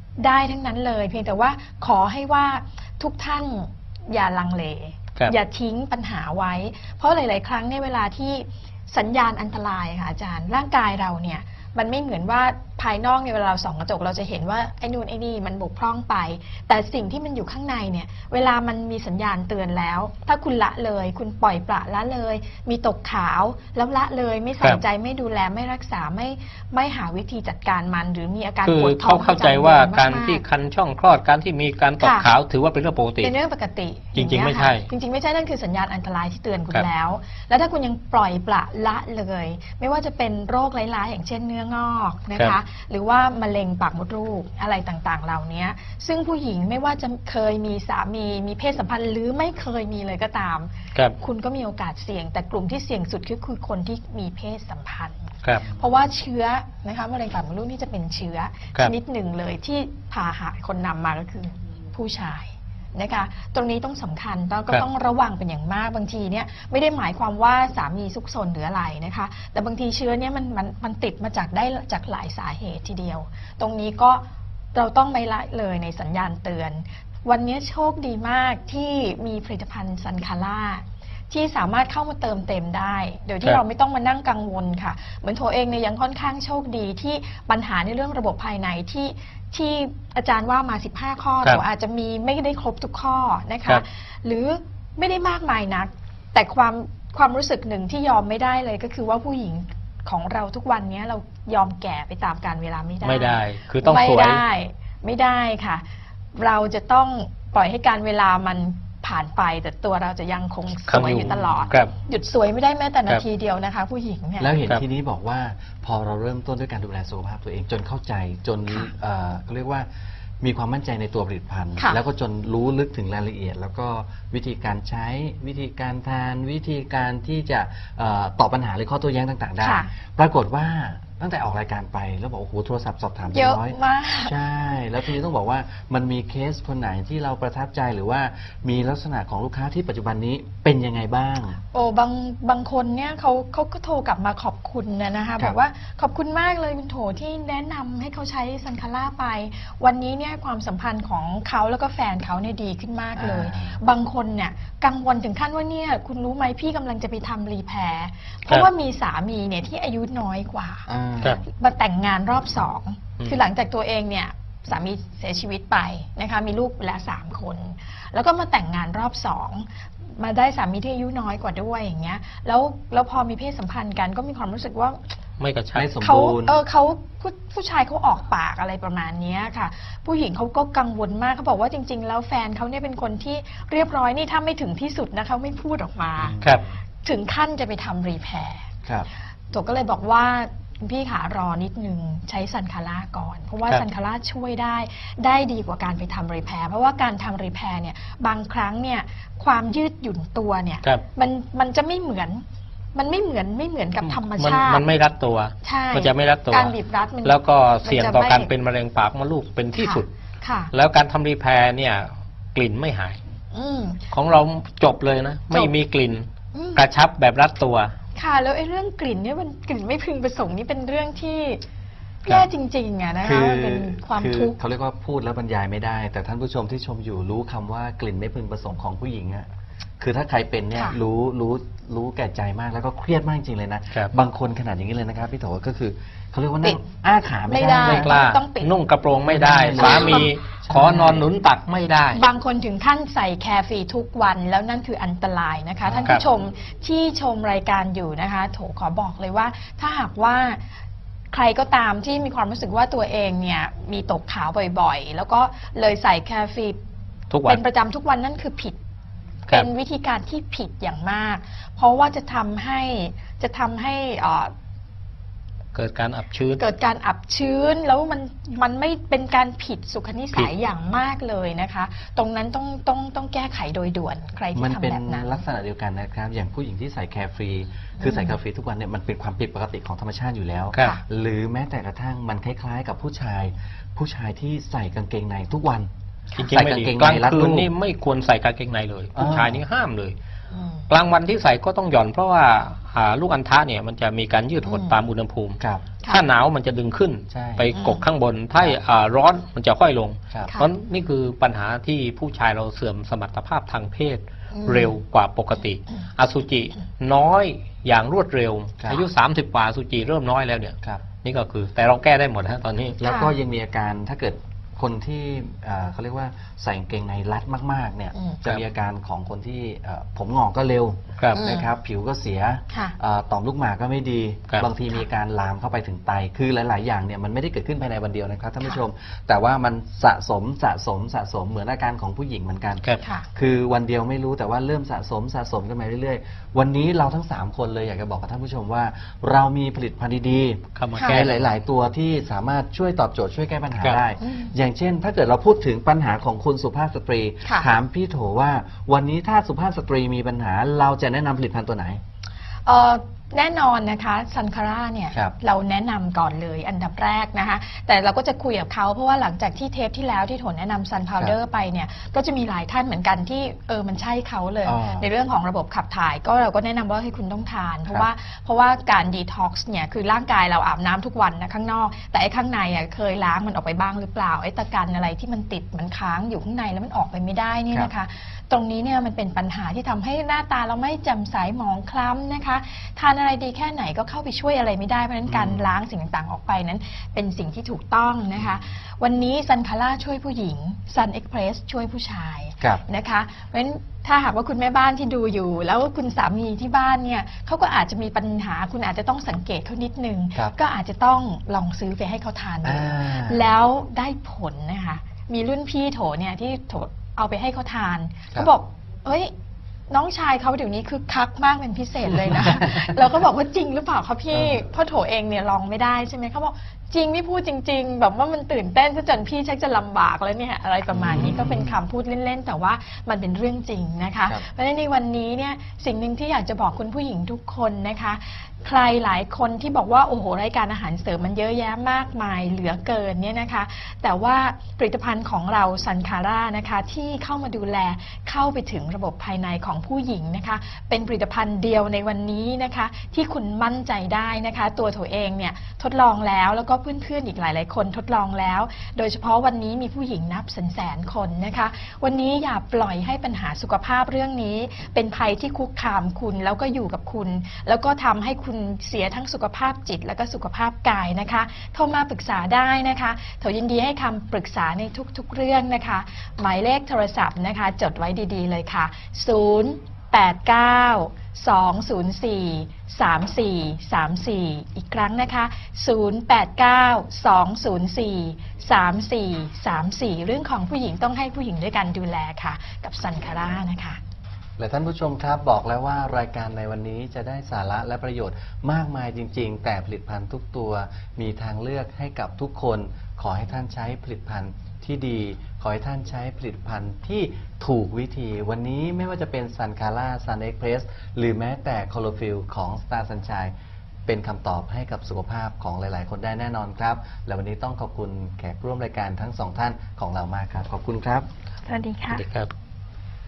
ได้ทั้งนั้นเลย เพียงแต่ว่าขอให้ว่าทุกท่านอย่าลังเลครับอย่าทิ้งปัญหาไว้ เพราะหลาย ๆ ครั้งเนี่ยเวลาที่สัญญาณอันตรายค่ะอาจารย์ ร่างกายเราเนี่ย มันไม่เหมือนว่าภายนอกเนี่ยเวลาเราส่องกระจกเราจะเห็นว่าไอ้นู่นไอ้นี่มันบกพร่องไป แต่สิ่งที่มันอยู่ข้างในเนี่ยเวลามันมีสัญญาณเตือนแล้ว ถ้าคุณละเลย คุณปล่อยปละละเลย มีตกขาวแล้วละเลยไม่ใส่ครับใจไม่ดูแลไม่รักษาไม่ไม่หาวิธีจัดการมัน หรือมีอาการคือปวดท้อเขางเข้าใจประำว่าเดือนการมๆที่คันช่องคลอดการที่มีการตกค่ะขาวถือว่าเป็นเรื่องปกติเป็นเรื่องปกติ จริงๆอย่างไม่เงี้ยใช่ค่ะจริง ๆ ไม่ใช่นั่นคือสัญญาณอันตรายที่เตือนคุณครับแล้ว แล้วถ้าคุณยังปล่อยปละละเลย ไม่ว่าจะเป็นโรคร้ายๆอย่างเช่นเนื้องอกนะคะหรือว่ามะเร็งปากมดลูกอะไรต่างๆ เหล่านี้ซึ่งผู้หญิงไม่ว่าจะเคยมีสามีมีเพศสัมพันธ์ หรือไม่เคยมีเลยก็ตามครับคุณก็มีโอกาสเสี่ยง แต่กลุ่มที่เสี่ยงสุดก็คือคนที่มีเพศสัมพันธ์ครับเพราะว่าเชื้อนะคะมะเร็งปากมดลูกนี่จะเป็นเชื้อครัชบนิดหนึ่งเลยที่พาหาคนนำมาก็คือผู้ชาย นะคะ ตรงนี้ต้องสำคัญแล้วก็ต้องระวังเป็นอย่างมากบางทีเนี่ยไม่ได้หมายความว่าสามีซุกซนหรืออะไรนะคะ แต่บางทีเชื้อเนี่ยมันมันมันติดมาจากได้จากหลายสาเหตุทีเดียว ตรงนี้ก็เราต้องไม่ละเลยในสัญญาณเตือน วันนี้โชคดีมากที่มีผลิตภัณฑ์ซันคาร่า ที่สามารถเข้ามาเติมเต็มได้ โดยคที่รับเราไม่ต้องมานั่งกังวลค่ะ เหมือนโถเองเนี่ยยังค่อนข้างโชคดีที่ปัญหาในเรื่องระบบภายในที่ที่อาจารย์ว่ามา 15 ข้อครับแต่ว่าอาจจะมีไม่ได้ครบทุกข้อนะครัคะบหรือไม่ได้มากมายนัก แต่ความความรู้สึกหนึ่งที่ยอมไม่ได้เลยก็คือว่าผู้หญิงของเราทุกวันนี้เรายอมแก่ไปตามการเวลาไม่ได้ ไม่ได้ คือต้องไม่สวยได้ ไม่ได้ค่ะ เราจะต้องปล่อยให้การเวลามัน ผ่านไปแต่ตัวเราจะยังคงสครับวยอยู่ตลอด ครับ หยุดสวยไม่ได้แม้แต่นาครับทีเดียวนะคะ ผู้หญิงเนี่ย แล้วเห็นครับทีนี้บอกว่าพอเราเริ่มต้นด้วยการดูแลสุขภาพตัวเองจนเข้าใจจนค่ะเอ่อเขาเรียกว่ามีความมั่นใจในตัวผลิตภัณฑ์ ค่ะแล้วก็จนรู้ลึกถึงรายละเอียด แล้วก็วิธีการใช้วิธีการทาน วิธีการที่จะเอ่อตอบปัญหาหรือข้อโต้แย้งต่าง ๆ ได้ ค่ะปรากฏว่าตั้งแต่ออกรายการไปแล้วบอกโอ้โหโทรศัพท์สอบถามเยอะน้อยมากใช่ แล้วทีนี้ต้องบอกว่ามันมีเคสคนไหนที่เราประทับใจหรือว่ามีลักษณะของลูกค้าที่ปัจจุบันนี้เป็นยังไงบ้าง โอ้บางบางคนเนี่ยเขาเขาก็โทรกลับมาขอบคุณนะนะคะครับบอกว่าขอบคุณมากเลยคุณโถที่แนะนำให้เขาใช้ซันคาร่าไป วันนี้เนี่ยความสัมพันธ์ของเขาแล้วก็แฟนเขาเนี่ยดีขึ้นมากเลยอ่าบางคนเนี่ยกังวลถึงขั้นว่าเนี่ยคุณรู้ไหมพี่กำลังจะไปทำรีแพร์เพราะว่ามีสามีเนี่ยที่อายุน้อยกว่าอ่าครับมาแต่งงานรอบสองอืม คือหลังจากตัวเองเนี่ยสามีเสียชีวิตไปนะคะมีลูกแล้วสามคน แล้วก็มาแต่งงานรอบสองมาได้สามีที่อายุน้อยกว่าด้วยอย่างเงี้ยแล้วแล้วพอมีเพศสัมพันธ์กันก็มีความรู้สึกว่า ไม่กระชับ ไม่สมเขาบูรณ์ เออเขาผู้ผู้ชายเขาออกปากอะไรประมาณเนี้ยค่ะ ผู้หญิงเขาก็กังวลมากเขาบอกว่าจริง ๆ แล้วแฟนเขาเนี่ยเป็นคนที่เรียบร้อยนี่ถ้าไม่ถึงที่สุดนะคะไม่พูดออกมา ครับ ถึงขั้นจะไปทำรีแพร์ครับ ตัวก็เลยบอกว่า คุณพี่ขารอนิดนึงใช้ซันคาร่าก่อน เพราะว่าครับซันคาร่าช่วยได้ได้ดีกว่าการไปทำรีแพร์เพราะว่าการทำรีแพร์เนี่ยบางครั้งเนี่ยความยืดหยุ่นตัวเนี่ยครับ มันมันจะไม่เหมือน มันไม่เหมือนไม่เหมือนกับธรรมนชาติมันไม่รัดตัว ใช่มันจะไม่รัดตัว การบีบรัดมัน แล้วก็เสี่ยงต่อมันจะไม่การเป็นมะเร็งปากมดลูกเป็นที่สุด ค่ะ แล้วการทำรีแพร์เนี่ยกลิ่นไม่หาย อืม ของเราจบเลยนะ ไม่มีกลิ่น อืม กระชับแบบรัดตัว ค่ะ แล้วไอ้เรื่องกลิ่นเนี่ยมันกลิ่นไม่พึงประสงค์นี่เป็นเรื่องที่ครับแย่จริงๆอะนะคะคือมันเป็นความคือทุกข์เขาเรียกว่าพูดแล้วบรรยายไม่ได้ แต่ท่านผู้ชมที่ชมอยู่รู้คำว่ากลิ่นไม่พึงประสงค์ของผู้หญิงอะคือถ้าใครเป็นเนี่ยค่ะรู้รู้รู้แก่ใจมากแล้วก็เครียดมากจริงๆเลยนะครับบางคนขนาดอย่างนี้เลยนะครับพี่โถก็คือเขาเรียกว่าปินั่ดงอ้าขาไม่ไม่ได้ได้ไม่กล้าต้องปิดนุ่งกระโปรงไม่ได้ไม่ได้สามีใช่ ขอนอนหนุนตักไม่ได้ บางคนถึงขั้นใส่แคร์ฟรีทุกวันแล้วนั่นคืออันตรายนะคะ ท่านครัผู้บชมที่ชมรายการอยู่นะคะ โถขอบอกเลยว่า ถ้าหากว่าใครก็ตามที่มีความรู้สึกว่าตัวเองเนี่ยมีตกขาวบ่อยๆ แล้วก็เลยใส่แคร์ฟรีทุกวัเป็นนประจำทุกวันนั่นคือผิดครัเป็บนวิธีการที่ผิดอย่างมาก เพราะว่าจะทำให้จะทำให้ เอ่อเกิดการอับชื้น เกิดการอับชื้นแล้วมันมันไม่เป็นการผิดสุขนิสัยผิดอย่างมากเลยนะคะ ตรงนั้นต้องต้องต้องแก้ไขโดยด่วนใครที่มันเป็นทำแบบนั้นลักษณะเดียวกันนะครับ อย่างผู้หญิงที่ใส่แคร์ฟรีคือใส่แคร์ฟรีทุกวันเนี่ยมันเป็นความผิดปกติของธรรมชาติอยู่แล้วครับค่ะหรือแม้แต่กระทั่งมันคล้ายๆ กับผู้ชาย ผู้ชายที่ใส่กางเกงในทุกวันจริงๆใส่ไม่กางดีเกงในกลางรัดคืรูนปนี่ไม่ควรใส่กางเกงในเลยอ่าผู้ชายนี่ห้ามเลยอืม กลางวันที่ใส่ก็ต้องหย่อนเพราะว่าอ่าลูกอัณฑะเนี่ยมันจะมีการยืดหดอืมตามอุณหภูมิครับค่ะถ้าหนาวมันจะดึงขึ้นใช่ไปกกข้างบน ถ้าอ่าร้อนมันจะค่อยลงครับค่ะเพราะนี่คือปัญหาที่ผู้ชายเราเสื่อมสมรรถภาพทางเพศอืมเร็วกว่าปกติ อสุจิน้อยอย่างรวดเร็วครับอายุ 30กว่าอสุจิเริ่มน้อยแล้วเนี่ยครับนี่ก็คือแต่เราแก้ได้หมดฮะตอนนี้ แล้วก็ยังมีอาการถ้าเกิด คนที่เอ่อเขาเรียกว่าใส่กางเกงในรัดมากๆเนี่ยอืมจะมีอาการของคนที่เอ่อผมงอกก็เร็วครับอืมนะครับผิวก็เสียค่ะเอ่อต่อมลูกหมากก็ไม่ดีครับบางทีมีการลามเข้าไปถึงไต คือหลาย ๆ อย่างเนี่ยมันไม่ได้เกิดขึ้นภายในวันเดียวนะครับท่านผู้ชม แต่ว่ามันสะสมสะสมสะสมเหมือนอาการของผู้หญิงเหมือนกันครับค่ะคือวันเดียวไม่รู้แต่ว่าเริ่มสะสมสะสมกันมาเรื่อย ๆ วันนี้เราทั้ง 3 คนเลยอยากจะบอกกับท่านผู้ชมว่า เรามีผลิตภัณฑ์ดีเข้ามาค่ะๆแก้ในหลาย ๆ ตัวที่สามารถช่วยตอบโจทย์ช่วยแก้ปัญหาครับได้อืมอย่างเช่น ถ้าเกิดเราพูดถึงปัญหาของคุณสุภาพสตรี ค่ะ ถามพี่โถว่า วันนี้ถ้าสุภาพสตรีมีปัญหาเราจะแนะนำผลิตภัณฑ์ตัวไหน เอ่อแน่นอนนะคะซันคาร่าเนี่ยครับเราแนะนำก่อนเลยอันดับแรกนะคะ แต่เราก็จะคุยกับเขาเพราะว่าหลังจากที่เทปที่แล้วที่โถนแนะนำซันพาวเดอร์ไปเนี่ยก็จะมีหลายท่านเหมือนกันที่เออมันใช่เขาเลย อ๋อในเรื่องของระบบขับถ่าย ก็เราก็แนะนำว่าให้คุณต้องทาน เพครัราะบว่าเพราะว่าการดีท็อกซ์เนี่ยคือร่างกายเราอาบน้ำทุกวันนะข้างนอก แต่ไอ้ข้างในอะเคยล้างมันออกไปบ้างหรือเปล่าไอ้ตะกันอะไรที่มันติดมันค้างอยู่ข้างในแล้วมันออกไปไม่ได้เนี่ยนะคะ ตรงนี้เนี่ยมันเป็นปัญหาที่ทำให้หน้าตาเราไม่แจ่มใสหมองคล้ำนะคะทานอะไรดีแค่ไหนก็เข้าไปช่วยอะไรไม่ได้ เพราะฉะนั้นการอืมล้างสิ่งต่างๆออกไปนั้น เป็นสิ่งที่ถูกต้องนะคะ วันนี้ซันคาร่าช่วยผู้หญิงซันเอ็กเพรสช่วยผู้ชายครับนะคะเพราะฉะนั้นถ้าหากว่าคุณแม่บ้านที่ดูอยู่ แล้วคุณสามีที่บ้านเนี่ยเขาก็อาจจะมีปัญหา คุณอาจจะต้องสังเกตเขานิดนึงครับก็อาจจะต้องลองซื้อไปให้เขาทานดูอ่าแล้วได้ผลนะคะ มีรุ่นพี่โถเนี่ยที่โถเอาไปให้เขาทานครับเขาบอกเอ้ย น้องชายเขาเดี๋ยวนี้คือคักมากเป็นพิเศษเลยนะ เราก็บอกว่าจริงหรือเปล่าคะพี่เออเพ่อโถเองเนี่ยลองไม่ได้ใช่ไหมเขาบอกจ ริงไม่พูดจริง ๆ แบบว่ามันตื่นเต้นซะจนพี่ชักจะลำบากแล้วเนี่ยอะไรประมาณนี้ก็เป็นคำพูดเล่นๆ แต่ว่ามันเป็นเรื่องจริงนะคะ ครับ เพราะฉะนั้นในวันนี้เนี่ยสิ่งหนึ่งที่อยากจะบอกคุณผู้หญิงทุกคนนะคะ ใครหลายคนที่บอกว่าโอ้โหรายการอาหารเสริมมันเยอะแยะมากมายเหลือเกินเนี่ยนะคะ แต่ว่าผลิตภัณฑ์ของเราซันคาร่านะคะที่เข้ามาดูแลเข้าไปถึงระบบภายในของผู้หญิงนะคะ เป็นผลิตภัณฑ์เดียวในวันนี้นะคะ ที่คุณมั่นใจได้นะคะ ตัวเถาเองเนี่ยทดลองแล้วแล้วก็เพื่อนๆ อีกหลายๆ คนทดลองแล้ว โดยเฉพาะวันนี้มีผู้หญิงนับแสนๆ คนนะคะ วันนี้อย่าปล่อยให้ปัญหาสุขภาพเรื่องนี้ เป็นภัยที่คุกคามคุณแล้วก็อยู่กับคุณ แล้วก็ทำให้คุณเสียทั้งสุขภาพจิต แล้วก็สุขภาพกายนะคะ โทรมาปรึกษาได้นะคะเถายินดีให้คำปรึกษาในทุกๆ เรื่องนะคะ หมายเลขโทรศัพท์นะคะ จดไว้ดีๆ เลยค่ะ 089 204 3434 อีกครั้งนะคะ 089 204 3434 เรื่องของผู้หญิงต้องให้ผู้หญิงด้วยกันดูแลค่ะ กับซันคาร่านะคะ และท่านผู้ชมครับบอกแล้วว่ารายการในวันนี้จะได้สาระและประโยชน์มากมายจริง ๆ แต่ผลิตภัณฑ์ทุกตัว มีทางเลือกให้กับทุกคน ขอให้ท่านใช้ผลิตภัณฑ์ ที่ดี ขอให้ท่านใช้ผลิตภัณฑ์ที่ถูกวิธี วันนี้ไม่ว่าจะเป็นซันคาร่าซันเอ็กเพรสหรือแม้แต่คอโลฟิลของ Star Sunshine เป็นคำตอบให้กับสุขภาพของหลาย ๆ คนได้แน่นอนครับ และวันนี้ต้องขอบคุณแขกร่วมรายการทั้งสองท่านของเรามากครับ ขอบคุณครับ สวัสดีสค่ะวัสดีครับ